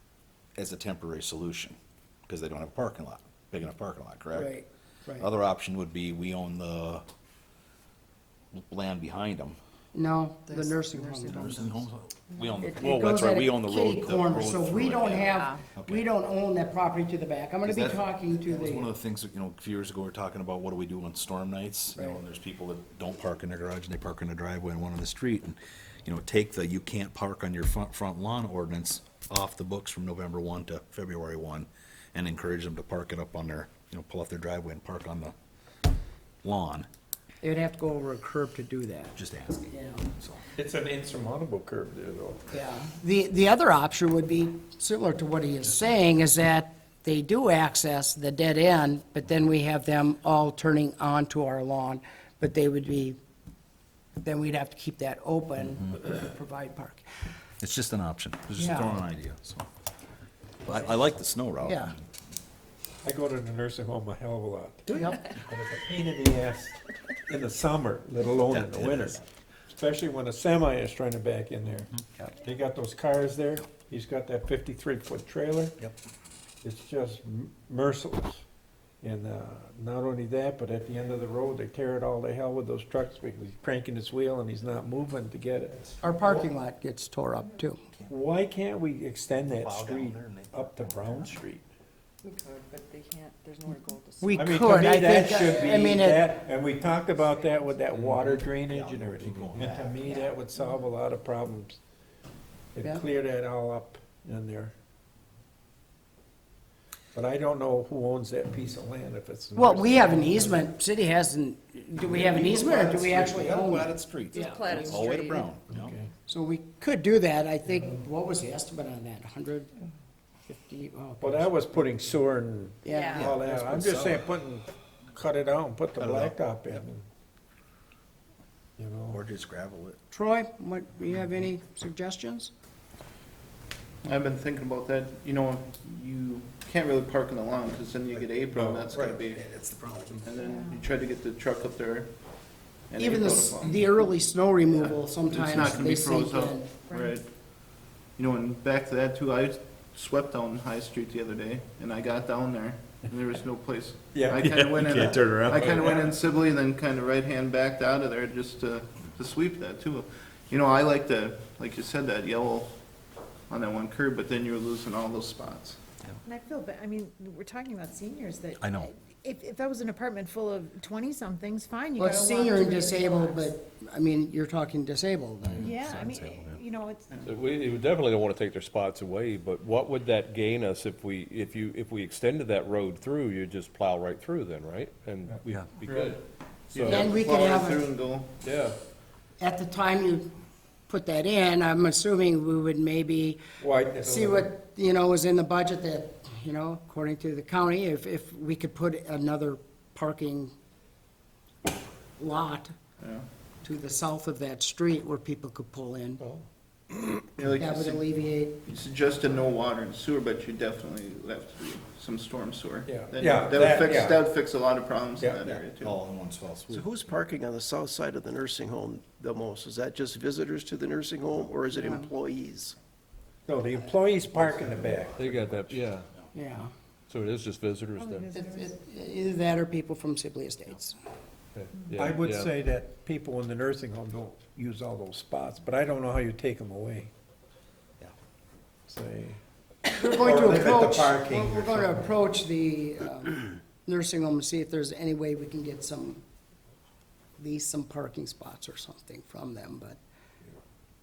as a temporary solution, because they don't have a parking lot, big enough parking lot, correct? Right, right. Other option would be we own the land behind them. No, the There's nursing nursing home. homes. does. We own, the It- it well, that's goes at right, a we own the road. kitty the corner, road So we through it. don't have, Okay. we don't own that property to the back. I'm gonna be Because that- talking to That was one of the, the things, that, you know, a few years ago, we were talking about what do we do on storm nights? You know, Right. and there's people that don't park in their garage and they park in the driveway and one on the street. And, you know, take the you can't park on your front, front lawn ordinance off the books from November one to February one and encourage them to park it up on their, you know, pull off their driveway and park on the lawn, they'd have to go over a curb to do that. just asking, Yeah, so. It's an insurmountable curve there, though. yeah. The, the other option would be similar to what he is saying, is that they do access the dead end, but then we have them all turning onto our lawn, but they would be, then we'd have to keep that open, to provide parking. It's just an option, just Yeah. throwing an idea, so. I, I like the snow route. Yeah. I go to the nursing home a hell of a lot. Yep, And it's a pain in the ass in the summer, let alone in the It winter. is. Especially when a semi is trying to back in there. They got those cars there, he's got that fifty-three foot trailer. Yep. It's just m- merciless. And, uh, not only that, but at the end of the road, they tear it all to hell with those trucks because he's cranking his wheel and he's not moving to get it. our parking lot gets tore up too. Why can't we extend that Plow down street there and they- up to Brown Street? We could, but they can't, there's nowhere to go. We I mean, could, to me, I that think, should I be mean, it, that, and we talked about that with that water drainage and Yeah, everything. keep going And to back. me, that would solve a lot of problems. Yeah. And clear that all up in there. But I don't know who owns that piece of land, if it's. the well, nurse- we have an easement, city hasn't, do we have an easement or do we actually own it? Platted streets. Yeah. Platted All the way to street. Brown, yeah. Okay. So we could do that, I think, what was the estimate on that, hundred fifty? oh, Well, that was putting sewer and Yeah, all that's that, I'm what's just saying, solid. putting, cut it out and put the Cut it out. blacktop in. and, You know, Or just gravel it. Troy, what, do you have any suggestions? I've been thinking about that, you know, you can't really park in the lawn, because then you get April, and that's gonna be, That's the problem. and then you try to get the truck up there. and Even the, April to s- plow. the early snow removal, It's not sometimes gonna they be sink froze up, in. right? You know, and back to that too, I swept down High Street the other day, and I got down there, and there was no place. Yeah. I kinda went in, can't turn around. I kinda went in Sibley, and then kinda right hand backed out of there just to, to sweep that too. You know, I like the, like you said, that yellow on that one curb, but then you're losing all those spots. And I feel, but, I mean, we're talking about seniors that. I know. If, if that was an apartment full of twenty-somethings, fine, you Well, gotta it's walk. senior to and the disabled, doors. but, I mean, you're talking disabled then. Yeah, I Disabled, mean, you know, it's, We we definitely don't want to take their spots away, but what would that gain us if we, if you, if we extended that road through, you'd just plow right through then, right? And we'd Yeah. be good. So, Then we could Follow have a- through and go. yeah, At the time you put that in, I'm assuming we would maybe widen it a see little. what, you know, was in the budget that, you know, according to the county, if, if we could put another parking lot to the south of that street where people could pull in, Yeah, like that you would said, alleviate, you suggested no water and sewer, but you definitely left some storm sewer. Yeah. Then Yeah, That that- would fix, yeah. that would fix a lot of problems in Yeah, that yeah. area too. All in one fell swoop. So who's parking on the south side of the nursing home the most? Is that just visitors to the nursing home, or is it employees? No, the employees park in the back. they got that, yeah. yeah. So it is just visitors then? It- it- Either that or people from Sibley Estates. Okay. Yeah, I would yeah. say that people in the nursing home don't use all those spots, but I don't know how you take them away. Yeah. Say, We're going to Or limit the approach, parking we're- or we're going to something. approach the um, nursing home and see if there's any way we can get some, lease some parking spots or something from them, but